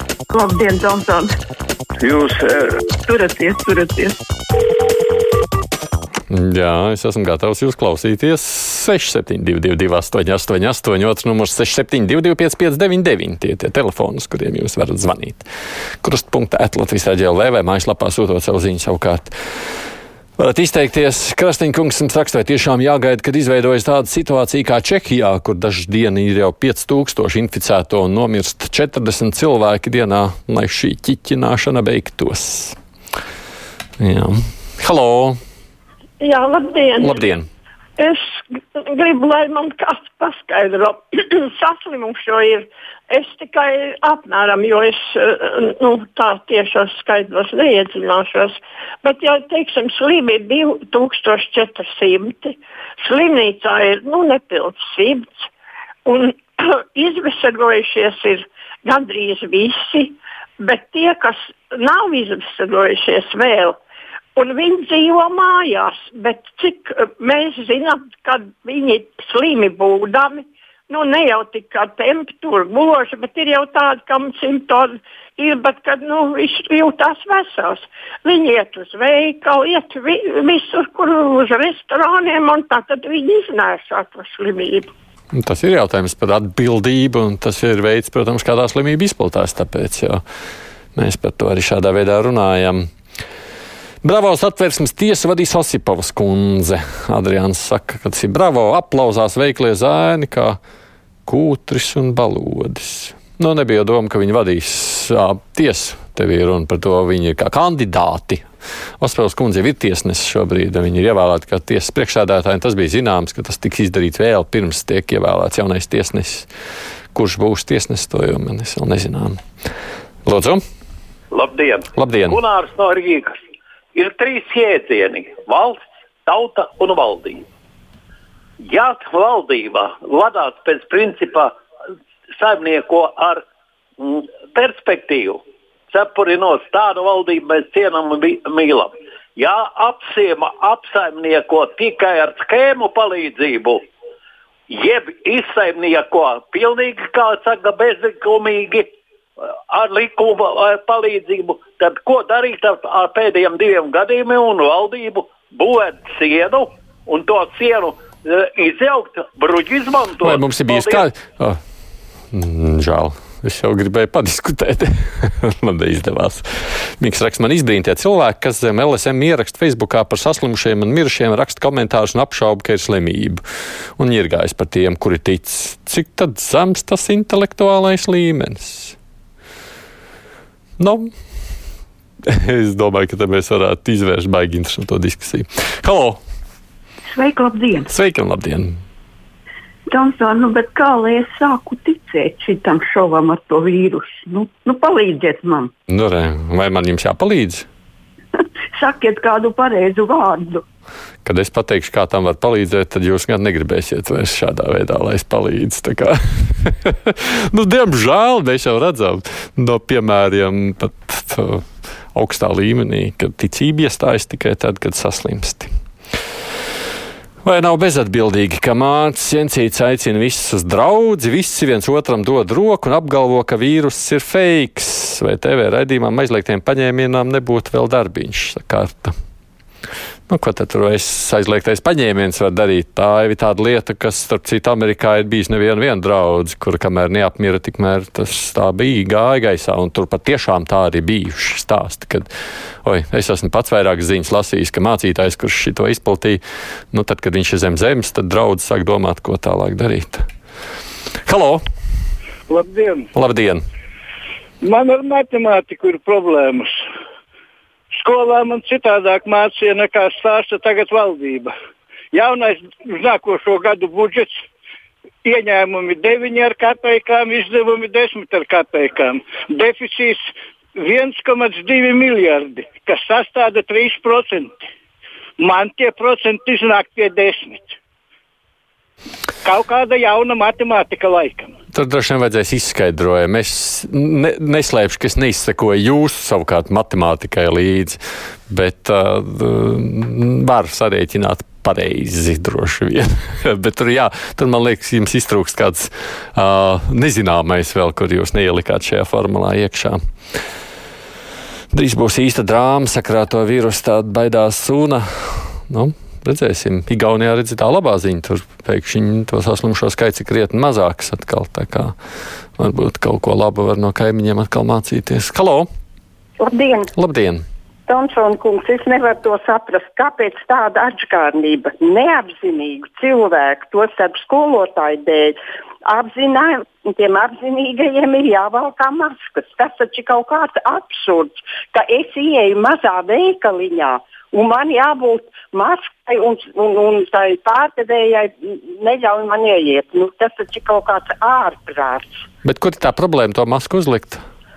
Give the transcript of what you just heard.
Labdien, Tomson! Jūs uh, Turaties, turaties! Jā, es esmu gatavs jūs klausīties. 6722, 888, otrs numurs 672, 559, tie tie telefoni, uz kuriem jūs varat zvanīt. Krustpunktā Latvijas raidījā vai mājaslapā sūtot savu ziņu savukārt. Varat izteikties, Krastīņkungs jums raksta, vai tiešām jāgaida, kad izveidojas tāda situācija kā Čehijā, kur dažas dienas ir jau 5000 inficēto un nomirst 40 cilvēki dienā, lai šī ķiķināšana beigtos. Jā. Halo! Jā, labdien! Labdien! Es gribu, lai man kāds paskaidro, saslimušo ir. Es tikai apmēram, jo es eh, nu, tā tiešos skaidros neiedziļināšos. Bet, ja teiksim, slimi ir 2400, slimnīcā ir nu, nepilns 100, un izvesaļojušies ir gandrīz visi, bet tie, kas nav izvesaļojušies vēl, un viņi dzīvo mājās. Bet cik eh, mēs zinām, kad viņi slimi būdami, nu ne jau tik kā temperatūra gluži, bet ir jau tādi, kam simptomi ir, bet kad nu, viņš jūtas vesels. Viņi iet uz veikalu, iet vi, visur, kur uz restorāniem, un tā tad viņi iznēsā to slimību. Tas ir jautājums par atbildību, un tas ir veids, protams, kādā slimība izplatās. Tāpēc mēs par to arī šādā veidā runājam. Bravos atversmes tiesa vadīs Osipovas kundze. Adrians saka, ka tas ir bravo, aplausās veiklie zēni, kā kūtris un balodis. Nu, nebija doma, ka viņi vadīs tiesu. Tev ir runa par to, viņi ir kā kandidāti. Osakovas kundze ir tiesnesis šobrīd, viņi ir ievēlēti kā tiesas priekšsēdētāji. Tas bija zināms, ka tas tiks izdarīts vēl pirms tiek ievēlēts jaunais tiesnesis. Kurš būs tiesnesis, to jau mēs vēl nezinām. Lūdzu! Labdien! Labdien. Gunārs no Rīgas! Ir trīs jēdzieni - valsts, tauta un valdība. Ja valdība vadās pēc principa saimnieko ar mm, perspektīvu, cepurinos tādu valdību mēs cienām un mīlam. Ja apsiema apsaimnieko tikai ar schēmu palīdzību, jeb izsaimnieko pilnīgi, kā saka, bezlikumīgi, ar likuma palīdzību, tad ko darīt ar, ar pēdējiem diviem gadījumiem un valdību būvēt sienu un to sienu uh, izjaukt, bruģi izmantot? Vai mums ir bijis kā? Oh, žēl. Es jau gribēju padiskutēt. man neizdevās. Mikls raksta, man izbrīna tie cilvēki, kas zem LSM ieraksta Facebookā par saslimušiem un mirušiem, raksta komentārus un apšauba, ka ir slimība. Un ir gājis par tiem, kuri tic. Cik tad zems tas intelektuālais līmenis? Nu, es domāju, ka mēs varētu izvērst baigi interesantu diskusiju. Halo! Sveiki, labdien! Sveiki labdien! Tomson, nu, bet kā lai es sāku ticēt šitam šovam ar to vīrusu? Nu, nu palīdziet man! Nu, re, vai man jums jāpalīdz? Sakiet kādu pareizu vārdu. Kad es pateikšu, kā tam var palīdzēt, tad jūs gan negribēsiet vairs šādā veidā, lai es palīdzu. nu, diemžēl mēs jau redzam no piemēriem pat augstā līmenī, ka ticība iestājas tikai tad, kad saslimsti. Vai nav bezatbildīgi, ka mācis Jensīts aicina visus uz draugu, visi viens otram dod roku un apgalvo, ka vīruss ir fake, vai TV raidījumam aizliegtiem paņēmienām nebūtu vēl darbiņš sakārta? Nu, ko tad tur aizliegtais paņēmiens var darīt? Tā ir tāda lieta, kas, starp citu, Amerikā ir bijis neviena draudz, kur kamēr neapmira, tikmēr tas tā bija gāja gaisā, un tur patiešām tā arī bijuši stāsti, kad, oi, es esmu pats vairāk ziņas lasījis, ka mācītājs, kurš šito izplatīja, nu, tad, kad viņš ir zem zemes, tad draudz sāk domāt, ko tālāk darīt. Halo! Labdien! Labdien! Man ar matemātiku ir problēmas. Skolā man citādāk mācīja nekā stāsta tagad valdība. Jaunais uz nākošo gadu budžets ieņēmumi 9 ar kapekām, izdevumi 10 ar kapekām. Deficīts 1,2 miljardi, kas sastāda 3%. Man tie procenti iznāk pie 10. Kaut kāda jauna matemātika laikam. Tur droši vien vajadzēs izskaidrojumu. Es ne, neslēpšu, ka es neizsekoju jūsu savukārt matemātikai līdzi, bet uh, var sarēķināt pareizi droši vien. Bet tur, jā, tur man liekas, jums iztrūkst kāds uh, nezināmais vēl, kur jūs neielikāt šajā formulā iekšā. Drīz būs īsta drāma sakrā to vīrusu, tāda baidās sūna. Nu, redzēsim. Igaunijā redz tā labā ziņa, tur pēkšņi to saslimšo skaits ir krietni mazāks atkal. Tā kā varbūt kaut ko labu var no kaimiņiem atkal mācīties. Halo! Labdien! Labdien! Tomsona kungs, es nevaru to saprast, kāpēc tāda atšķirība neapzinīgu cilvēku, to starp skolotāju dēļ. Apzinā, tiem apzinīgajiem ir jāvalkā maskas. Tas taču ir kaut kāds absurds, ka es ieeju mazā veikaliņā un man jābūt maskai un, un, un tai pārdevējai neļauj man ieiet. Nu, tas taču ir kaut kāds ārprāts. Bet kur ir tā problēma to masku uzlikt?